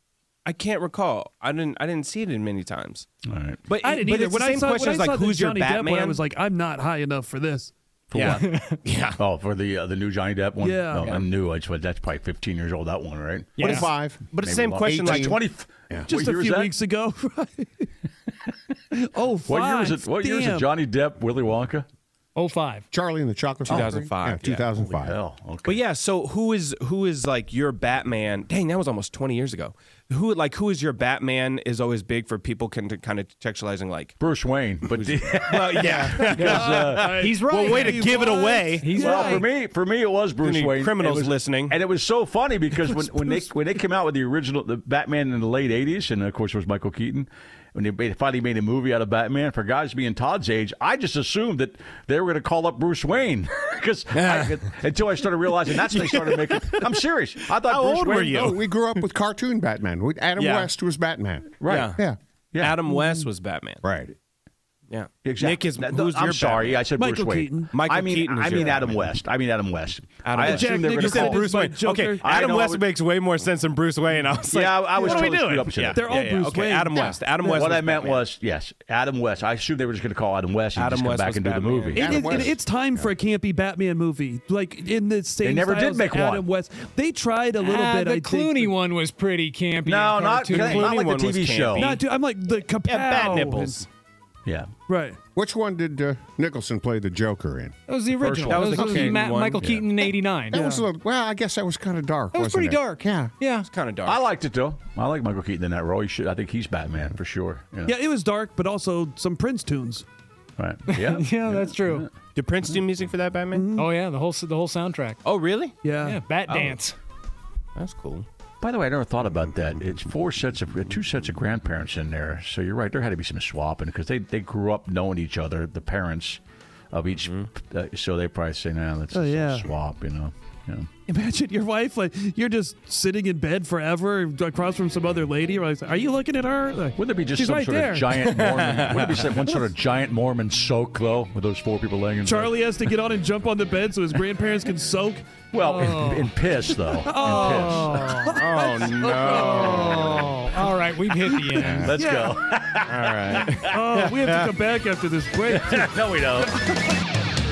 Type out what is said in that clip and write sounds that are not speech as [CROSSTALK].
I can't recall. I didn't. I didn't see it in many times. All right. But I didn't but either. It's When the I same saw, question when is I saw like, the who's Johnny your Depp Batman? one, I was like, I'm not high enough for this. yeah, yeah. Oh, for the uh, the new Johnny Depp one. Yeah. no, I'm new. It's, what- that's probably 15 years old. That one, right? Yeah. What if five? But it's the Maybe same longer. question. Like 20. what Just year a was few that? weeks ago. [LAUGHS] oh, five. What year was it? What year was Damn. it? Johnny Depp, Willy Wonka. Oh [LAUGHS] five. Charlie and the Chocolate Factory? 2005, Yeah, yeah. 2005. Hell, Oh, okay. But yeah, so who is who is like your Batman? Dang, that was almost twenty years ago. Who like who is your Batman is always big for people can kind of contextualizing like. Bruce Wayne. But [LAUGHS] Well, [LAUGHS] yeah. He's right. well, way to give it away. He's well, right. for me, for me, it was Bruce Any Wayne. criminals It was- listening. and it was so funny [LAUGHS] because when, when they when they came out with the original the Batman in the late '80s, and of course it was Michael Keaton. When they made, finally made a movie out of Batman for guys being Todd's age, I just assumed that they were going to call up Bruce Wayne [LAUGHS] [LAUGHS] because until I started realizing that's when they started making. I'm serious. I thought How Bruce old Wayne, were you? No, oh, we grew up with cartoon Batman. We, Adam Yeah. West was Batman. Right. Yeah. Yeah. Yeah. Adam West was Batman. Right. Yeah. Exactly. Nick is That- who's I'm your sorry, Batman? I said Michael Bruce Wayne. Keaton. Michael I mean, Keaton is I your mean Adam Batman. West. I mean Adam West. Adam I West. assumed they Jack were gonna You said Nicholson call- Bruce my Wayne. Okay, Joker. I Adam know, I West was- makes way more sense than Bruce Wayne. I was like, Yeah, I- I was what are we totally doing? screwed up to yeah, that. They're all Bruce okay. Wayne. Adam West. Adam West. what was I meant Batman. was yes, Adam West. I assumed they were just going to call Adam West and Adam just come West back was and do Batman. the movie. It- Adam it- West. it's time for a campy Batman movie, like in the same. never did style as make one. Adam West. They tried a little Ah, bit. The I Clooney think. one was pretty campy. No, and not, cartoony. not Clooney like the one was TV show. campy. Not dude, I'm like the kapow. yeah, bat nipples. yeah, Right. Which one did uh, Nicholson play the Joker in? That was the First original. one. That was the Keaton Ma- one. Michael Yeah. Keaton in '89. That was a little, well, I guess that was kind of dark. That was wasn't pretty it? dark. Yeah. Yeah. It's kind of dark. I liked it though. I like Michael Keaton in that role. He should, I think he's Batman for sure. Yeah, Yeah, it was dark, but also some Prince tunes. [LAUGHS] right. Yeah, [LAUGHS] Yeah, that's true. Did Prince do music for that Batman? Oh yeah, the whole s- the whole soundtrack. Oh, really? Mm-hmm. Yeah. Yeah, Bat Oh. Dance. That's cool. By the way, I never thought about that. It's four sets of two sets of grandparents in there. So you're right. There had to be some swapping because they they grew up knowing each other, the parents of each. Uh, so they probably say, "Now let's Oh, just yeah. swap," you know. Yeah. Imagine your wife like you're just sitting in bed forever across from some other lady. You're like, Are you looking at her? Like, Wouldn't it be just She's some right sort there. of giant Mormon? wouldn't it be some, one sort of giant Mormon soak though, with those four people laying in bed? [LAUGHS] Charlie has to get on and jump on the bed so his grandparents can soak. [LAUGHS] Well, in, in piss though. In piss. [LAUGHS] Oh no! Oh, [LAUGHS] all right, we've hit the end. Let's go. Oh, we have to come back after this break. [LAUGHS] no, we don't.